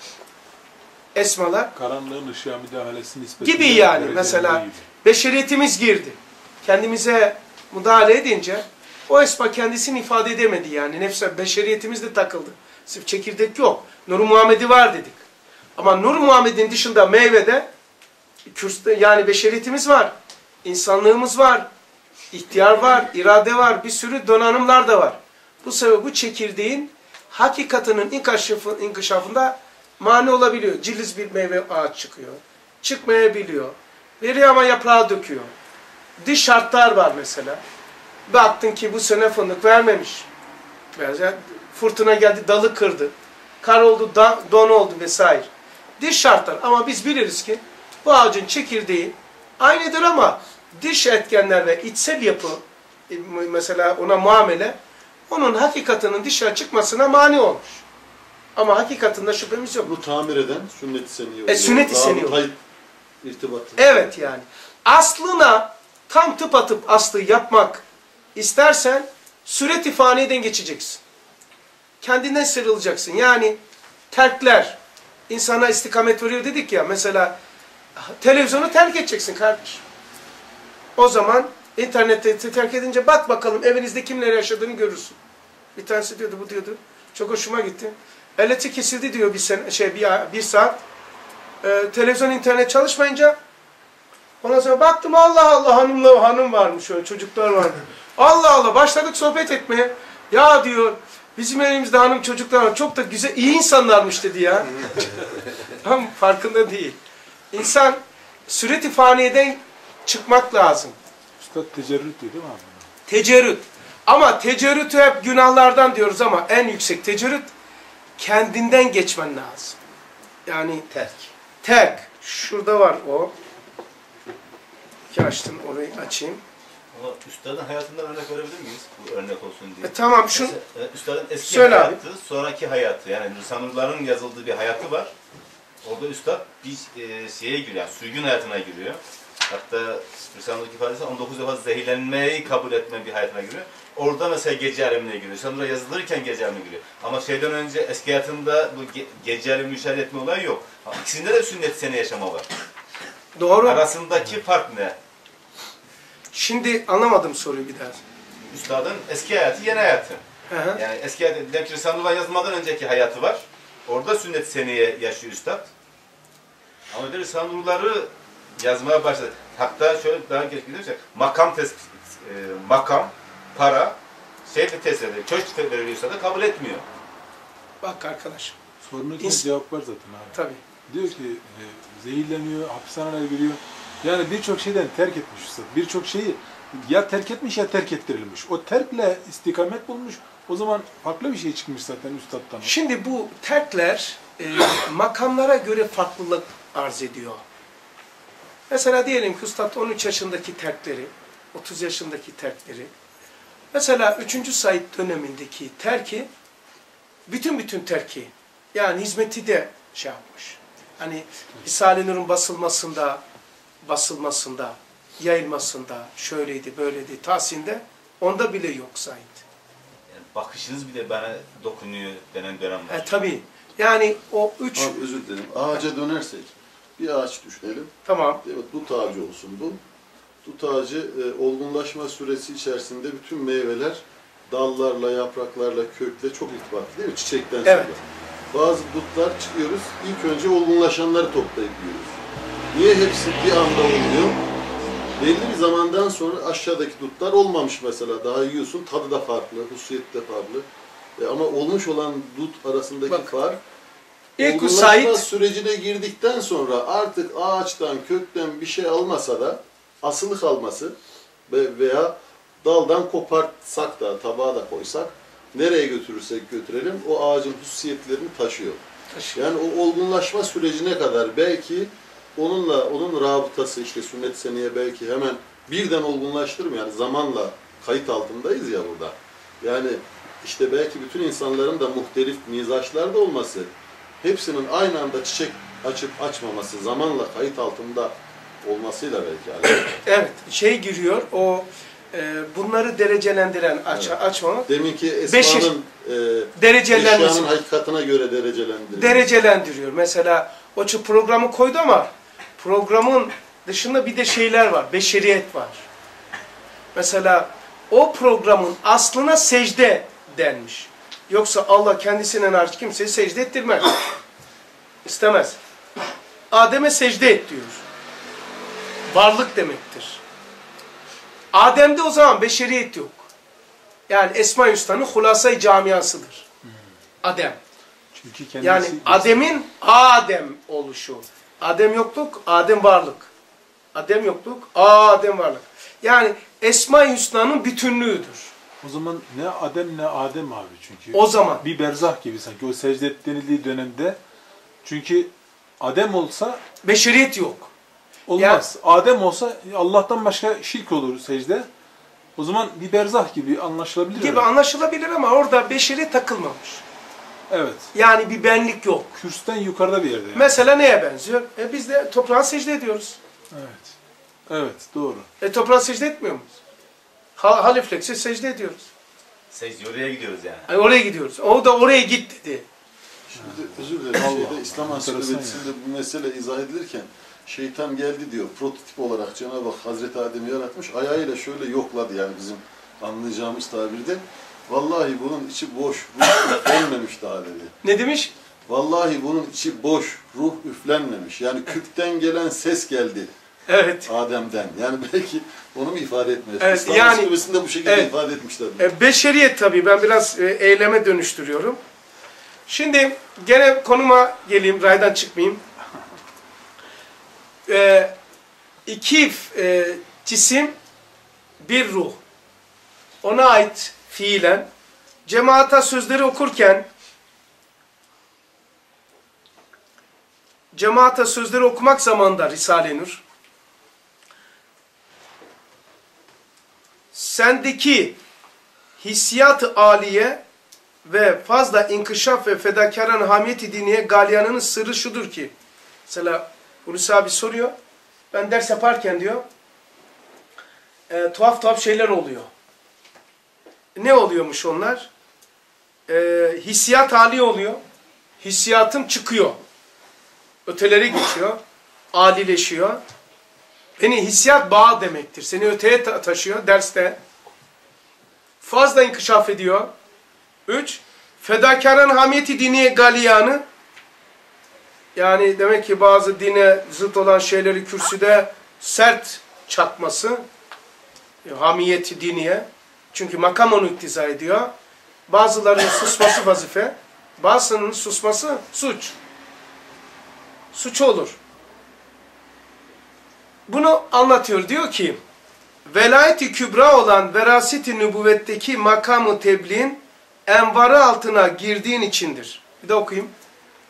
Esmalar Karanlığın ışığa müdahalesi nispetinde gibi yani mesela gibi. beşeriyetimiz girdi. Kendimize müdahale edince o esma kendisini ifade edemedi yani. Nefse beşeriyetimiz de takıldı. Sırf çekirdek yok. Nur Muhammed'i var dedik. Ama Nur Muhammed'in dışında meyvede kürste, yani beşeriyetimiz var. insanlığımız var. ihtiyar var, irade var, bir sürü donanımlar da var. Bu sebeple bu çekirdeğin hakikatının inkişafı- inkişafında mani olabiliyor. Ciliz bir meyve ağaç çıkıyor. Çıkmayabiliyor. Veriyor ama yaprağı döküyor. Dış şartlar var mesela. Baktın ki bu sene fındık vermemiş. Mesela fırtına geldi dalı kırdı. Kar oldu, da- don oldu vesaire. Dış şartlar ama biz biliriz ki bu ağacın çekirdeği aynıdır ama dış etkenler ve içsel yapı e, mesela ona muamele onun hakikatinin dışarı çıkmasına mani olmuş. Ama hakikatinde şüphemiz yok. Bunu tamir eden sünnet-i seniye E, sünnet-i Rabıt seniye hayır irtibatı. Evet yani. Aslına tam tıpatıp aslı yapmak istersen süret-i faniden geçeceksin. Kendinden sıyrılacaksın. Yani terkler insana istikamet veriyor dedik ya. Mesela televizyonu terk edeceksin kardeş. O zaman internette terk edince bak bakalım evinizde kimler yaşadığını görürsün. Bir tanesi diyordu bu diyordu. Çok hoşuma gitti. Elektrik kesildi diyor bir sene, şey bir, bir saat. Ee, televizyon internet çalışmayınca ondan sonra baktım Allah Allah hanımla hanım varmış öyle çocuklar vardı. Allah Allah başladık sohbet etmeye. Ya diyor bizim evimizde hanım çocuklar var. Çok da güzel iyi insanlarmış dedi ya. Tam farkında değil. İnsan süreti faniyeden çıkmak lazım. Üstad tecerrüt diyor değil mi abi? Tecerrüt. Ama tecerrütü hep günahlardan diyoruz ama en yüksek tecerrüt kendinden geçmen lazım. Yani Terk. terk. Şurada var o. İki açtım orayı açayım. Ama üstadın hayatından örnek verebilir miyiz? Bu örnek olsun diye. E, tamam şu Mesela, e, üstadın eski Söyle abi. hayatı, sonraki hayatı. Yani Nursanurların yazıldığı bir hayatı var. Orada üstad bir e, şeye giriyor, yani sürgün hayatına giriyor. Hatta Nursanur'daki ifadesi 19 defa zehirlenmeyi kabul etme bir hayatına giriyor. Orada mesela gece alemine giriyor. Nursanur'a yazılırken gece alemine giriyor. Ama şeyden önce eski hayatında bu ge gece alemi müşahede etme olayı yok. Ama İkisinde de sünnet sene yaşama var. doğru. Arasındaki fark ne? Şimdi anlamadım soruyu bir daha. Üstadın eski hayatı, yeni hayatı. Hı hı. Yani eski hayatı, demek ki Risale-i yazmadan önceki hayatı var. Orada sünnet seneye yaşıyor üstad. Ama de Risale-i yazmaya başladı. Hatta şöyle daha geç gidersek makam tespit, e, makam, para, şey de test ediyor. Çocuk veriliyorsa da kabul etmiyor. Bak arkadaşım. Sorunun İns- cevap var zaten abi. Tabii. Diyor ki e, zehirleniyor, hapishanelere giriyor. Yani birçok şeyden terk etmiş üstad. Birçok şeyi ya terk etmiş ya terk ettirilmiş. O terkle istikamet bulmuş. O zaman farklı bir şey çıkmış zaten üstadtan. Şimdi bu terkler e, makamlara göre farklılık arz ediyor. Mesela diyelim ki Üstad 13 yaşındaki terkleri, 30 yaşındaki terkleri, mesela 3. Said dönemindeki terki, bütün bütün terki, yani hizmeti de şey yapmış. Hani Risale-i Nur'un basılmasında, basılmasında, yayılmasında, şöyleydi, böyleydi, tahsinde, onda bile yok Said. Yani bakışınız bile bana dokunuyor denen dönem var. E tabii. Yani o üç, Abi özür dilerim. Ağaca dönersek bir ağaç düşünelim. tamam, mi? Dut ağacı olsun bu. Dut ağacı e, olgunlaşma süresi içerisinde bütün meyveler dallarla, yapraklarla, kökle çok irtibatlı değil mi? Çiçekten sonra. Evet. Bazı dutlar çıkıyoruz. İlk önce olgunlaşanları toplayıp yiyoruz. Niye hepsi bir anda olmuyor? Belli bir zamandan sonra aşağıdaki dutlar olmamış mesela. Daha yiyorsun. Tadı da farklı, hususiyeti de farklı. E, ama olmuş olan dut arasındaki Bak, fark Olgunlaşma Said sürecine girdikten sonra artık ağaçtan, kökten bir şey almasa da asılı kalması ve veya daldan kopartsak da tabağa da koysak nereye götürürsek götürelim o ağacın hususiyetlerini taşıyor. taşıyor. Yani o olgunlaşma sürecine kadar belki onunla onun rabıtası işte sünnet seneye belki hemen birden olgunlaştırmıyor. Yani zamanla kayıt altındayız ya burada. Yani işte belki bütün insanların da muhtelif mizaçlarda olması, hepsinin aynı anda çiçek açıp açmaması, zamanla kayıt altında olmasıyla belki alakalı. Evet, şey giriyor, o e, bunları derecelendiren, aç, Evet. açmamak, Deminki. Esma'nın e, derecelenmesi, hakikatine göre derecelendirilmesi. derecelendiriyor. Mesela o programı koydu ama programın dışında bir de şeyler var, beşeriyet var. Mesela o programın aslına secde denmiş. Yoksa Allah kendisinden hariç kimseye secde ettirmez. İstemez. Adem'e secde et diyor. Varlık demektir. Adem'de o zaman beşeriyet yok. Yani Esma Usta'nın hulasay camiasıdır. Adem. Çünkü kendisi Yani Adem'in Adem oluşu. Adem yokluk, Adem varlık. Adem yokluk, Adem varlık. Yani Esma-i Hüsna'nın bütünlüğüdür. O zaman ne Adem ne Adem abi çünkü. O zaman. bir berzah gibi sanki o secde denildiği dönemde. Çünkü Adem olsa Beşeriyet yok. olmaz. Adem olsa Allah'tan başka şirk olur secde. O zaman bir berzah gibi anlaşılabilir. Gibi öyle. anlaşılabilir ama orada beşeri takılmamış. Evet. Yani bir benlik yok. Kürsten yukarıda bir yerde yani. Mesela neye benziyor? E biz de toprağa secde ediyoruz. Evet. Evet doğru. E toprağa secde etmiyor muyuz? Ha, haliflekse secde ediyoruz. Secde oraya gidiyoruz yani. Ay oraya gidiyoruz. O da oraya git dedi. Şimdi özür dilerim Allah şeyde İslam ansiklopedisinde bu mesele izah edilirken şeytan geldi diyor prototip olarak Cenab-ı Hak Hazreti Adem'i yaratmış ayağıyla şöyle yokladı yani bizim anlayacağımız tabirde. Vallahi bunun içi boş, ruh üflenmemiş daha dedi. Ne demiş? Vallahi bunun içi boş, ruh üflenmemiş. Yani küpten gelen ses geldi Evet. Adem'den. Yani belki onu mu ifade etmeye? Evet, İslam yani- ansiklopedisinde bu şekilde Evet. ifade etmişler. E, beşeriyet tabii. Ben biraz e, eyleme dönüştürüyorum. Şimdi gene konuma geleyim. Raydan çıkmayayım. E, iki e, cisim, bir ruh. Ona ait fiilen cemaata sözleri okurken cemaata sözleri okumak zamanında Risale-i Nur sendeki hissiyat-ı aliye ve fazla inkışaf ve fedakarın hamiyeti diniye galyanının sırrı şudur ki mesela Hulusi abi soruyor ben ders yaparken diyor e, tuhaf tuhaf şeyler oluyor. Ne oluyormuş onlar? E, hissiyat hali oluyor. Hissiyatım çıkıyor. Ötelere geçiyor. Alileşiyor. Beni hissiyat bağı demektir. Seni öteye ta- taşıyor derste. Fazla inkişaf ediyor. Üç, fedakarın hamiyeti diniye galiyanı. Yani demek ki bazı dine zıt olan şeyleri kürsüde sert çakması, e, hamiyeti diniye. Çünkü makam onu iktiza ediyor. Bazılarının susması vazife, bazısının susması suç. Suç olur. Bunu anlatıyor. Diyor ki, velayet-i kübra olan veraset-i nübüvvetteki makamı tebliğin envarı altına girdiğin içindir. Bir de okuyayım.